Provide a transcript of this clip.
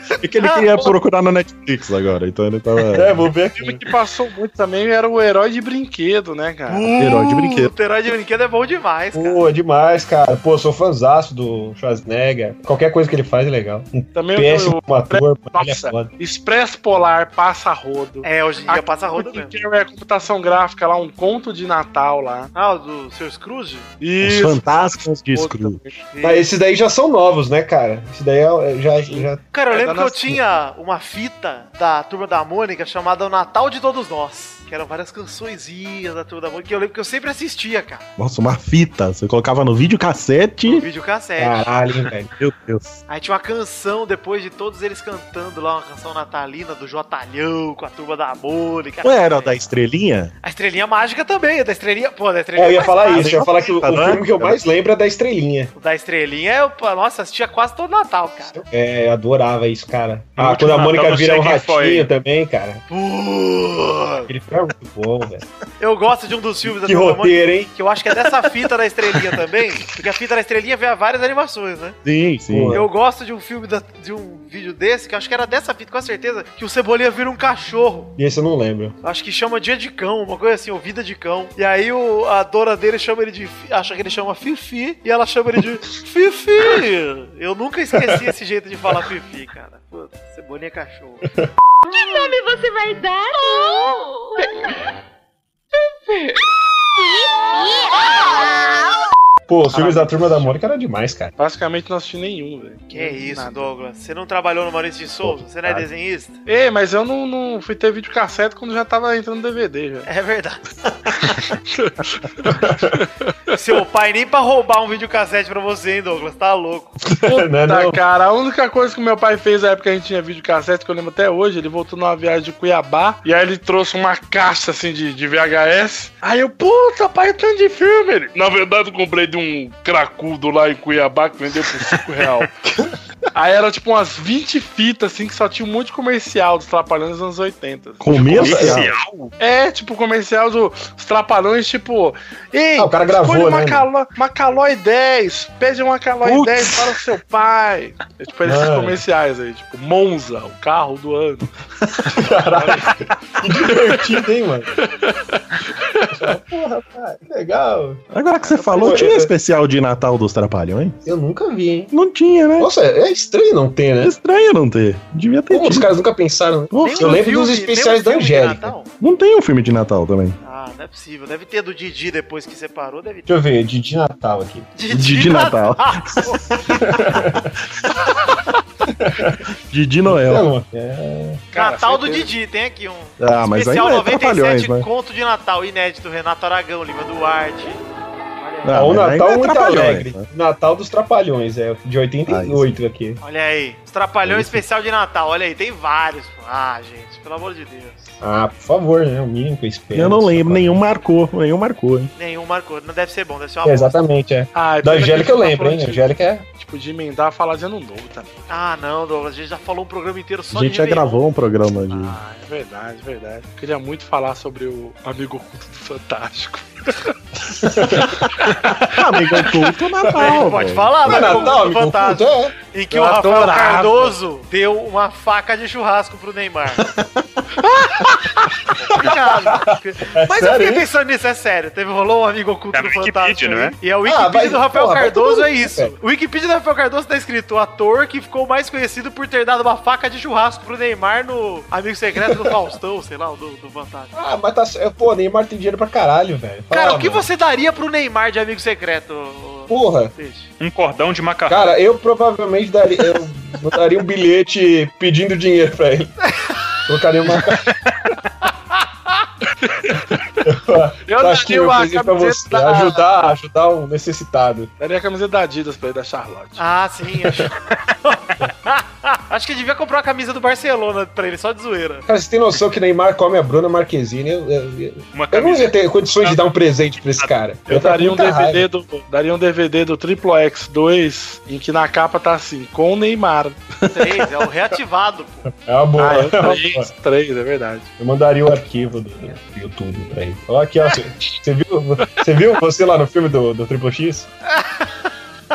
É que ele queria procurar na Netflix agora, então ele tava. é, vou ver O aqui. filme que passou muito também era o herói de brinquedo, né, cara? Herói de brinquedo. Puta, herói de brinquedo é bom demais, cara. Pô, é demais, cara. Pô, eu sou fãzaço do Schwarzenegger. Qualquer coisa que ele faz é legal. Um Também péssimo o, ator, mas ele é Nossa. foda. o Expresso Polar passa rodo. É, hoje em dia passa roda Aquele mesmo. que é computação gráfica lá, um conto de Natal lá. Ah, o do seu Scrooge? Os fantasmas de Scrooge. Mas esses daí já são novos, né, cara? Esse daí é- é- já, já. Cara, eu É, lembro da que eu nossa- tinha uma fita da Turma da Mônica chamada O Natal de Todos Nós. Que eram várias cançõezinhas da Turma da Mônica. Que eu lembro que eu sempre assistia, cara. Nossa, uma fita. Você colocava no No videocassete. videocassete. Caralho, hein, velho. Meu Deus. Aí tinha uma canção depois de todos eles cantando lá, uma canção natalina do Jotalhão com a Turma da Mônica. Não era da estrelinha? A Estrelinha Mágica também. A da Estrelinha... Pô, a da Estrelinha... É, eu ia mais falar fácil. isso, eu ia falar que o, Tá, o né? filme que eu mais lembro é da Estrelinha. O da Estrelinha, eu, pô, nossa, assistia quase todo Natal, cara. É, eu adorava isso, cara. No Ah, último quando a Mônica Natal, não vira sei um quem foi. ratinho também, cara. Pô. Ele foi muito bom, velho. Eu gosto de um dos filmes da Que Turma da Mônica. roteiro, hein? Que eu acho que é dessa fita da estrelinha também, porque a fita da estrelinha vê várias animações, né? Sim, sim. Pô. Eu gosto de um filme, da- de um vídeo desse, que eu acho que era dessa fita, com certeza, que o Cebolinha vira um cachorro. E esse eu não lembro. Eu Acho que chama Dia de Cão, uma coisa assim, ou Vida de Cão. E aí o- a dona dele chama ele de. fi- acha que ele chama Fifi, e ela chama ele de Fifi! Eu nunca esqueci esse jeito de falar Fifi, cara. Puta, Cebolinha é cachorro. nome você vai dar? Pô, os filmes Ah, da Turma da Mônica era demais, cara. Basicamente não assisti nenhum, velho. Que é isso, Nada. Douglas? Você não trabalhou no Maurício de Souza? Você não é desenhista? Ei, mas eu não, não fui ter videocassete quando já tava entrando DVD, já. É verdade. Seu pai nem pra roubar um videocassete pra você, hein, Douglas? Tá louco. Né, Tá, não? cara, a única coisa que meu pai fez na época que a gente tinha videocassete, que eu lembro até hoje, ele voltou numa viagem de Cuiabá, e aí ele trouxe uma caixa, assim, de, de VHS. Aí eu, puta, pai, é tanto de filme. Ele, Na verdade, eu comprei de um cracudo lá em Cuiabá, que vendeu por 5 real. aí era, tipo, umas 20 fitas, assim, que só tinha um monte de comercial dos Trapalhões dos anos 80. Começo? É, tipo, comercial dos Trapalhões, tipo... Ei, Ah, o cara gravou, escolha uma, né? calo, uma Calói 10, pede uma Calói Putz. 10 para o seu pai. É, tipo, esses Mano. comerciais aí, tipo, Monza, o carro do ano. Caralho. Que divertido, hein, mano? Porra, pai, que legal. Agora que você falou, Eu- tinha eu- especial de Natal dos Trapalhões? Eu nunca vi, hein? Não tinha, né? Nossa, é estranho não ter, É né? estranho não ter. Devia ter Como os tido. caras nunca pensaram, né? Nossa, um Eu lembro dos especiais da Angélica. Não tem um filme de Natal também. Ah, não é possível. Deve ter do Didi depois que separou, deve ter. Deixa eu ver, Didi Natal aqui. Didi Natal. Didi Noel. Não, é... Cara, Natal do certeza. Didi, tem aqui um. Ah, mas Especial ainda é 97, Trapalhões, né? conto de Natal inédito, Renato Aragão, Lima Duarte. Ah, o mas ainda Natal é muito Trapalhões, alegre. né? Ah, Natal dos Trapalhões, é de 88 aqui. Olha aí, os É Trapalhões especial de Natal, olha aí, tem vários. pô. Ah, gente, pelo amor de Deus. Ah, por favor, né? O mínimo que eu espero. assim, Eu não lembro, nenhum marcou, nenhum marcou. hein? Nenhum marcou, não deve ser bom, deve ser uma É, bosta. exatamente, é. Ah, é Da pena que Angélica a eu gente lembro, tá hein? falando de- Angélica é. Tipo, de emendar falar de ano novo, tá? Ah, não, Douglas, a gente já falou um programa inteiro só A gente de já Réveillon. gravou um programa de. Ah, é verdade, é verdade. Eu queria muito falar sobre o Amigo Oculto do Fantástico. Amigão é culto Natal. Pode velho. falar, Não né? é Natal, Natal, amigo? Puta, fantástico. é. Em que o Eu Rafael adorava. Cardoso deu uma faca de churrasco pro Neymar. Cara, Mas eu sério, fiquei hein? pensando nisso, é sério. Teve, rolou um amigo oculto É do Wikipedia, Fantástico. não é? aí. E a Wikipedia Ah, vai- do Rafael porra, vai Cardoso todo é mundo, isso. velho. O Wikipedia do Rafael Cardoso tá escrito o ator que ficou mais conhecido por ter dado uma faca de churrasco pro Neymar no Amigo Secreto do Faustão, sei lá, do, do Fantástico. Ah, mas tá. é, Pô, Neymar tem dinheiro pra caralho, velho. Fala, Cara, o que mano. você daria pro Neymar de amigo secreto? ô- ô- Porra. Teixe? Um cordão de macarrão. Cara, eu provavelmente daria. Eu botaria um bilhete pedindo dinheiro pra ele. Colocaria uma. Eu tá aqui, meu presente pra você. Ajudar, ajudar um necessitado. Ah, Daria a camiseta da Adidas pra ele, da Charlotte. Ah, sim. acho- Acho que devia comprar uma camisa do Barcelona pra ele, só de zoeira. Cara, você tem noção que Neymar come a Bruna Marquezine? Eu, eu- eu- Uma eu não camisa. ia ter condições de dar um presente pra esse cara. Eu tava com daria um, muita raiva. DVD do, daria um DVD do Triplo X2 em que na capa tá assim, com o Neymar. Três, é o reativado, pô. É uma boa. Ah, eu é uma boa. três, três, é verdade. Eu mandaria o arquivo do YouTube pra ele. Ó, aqui, ó. Você viu, você viu você lá no filme do, do Triple X?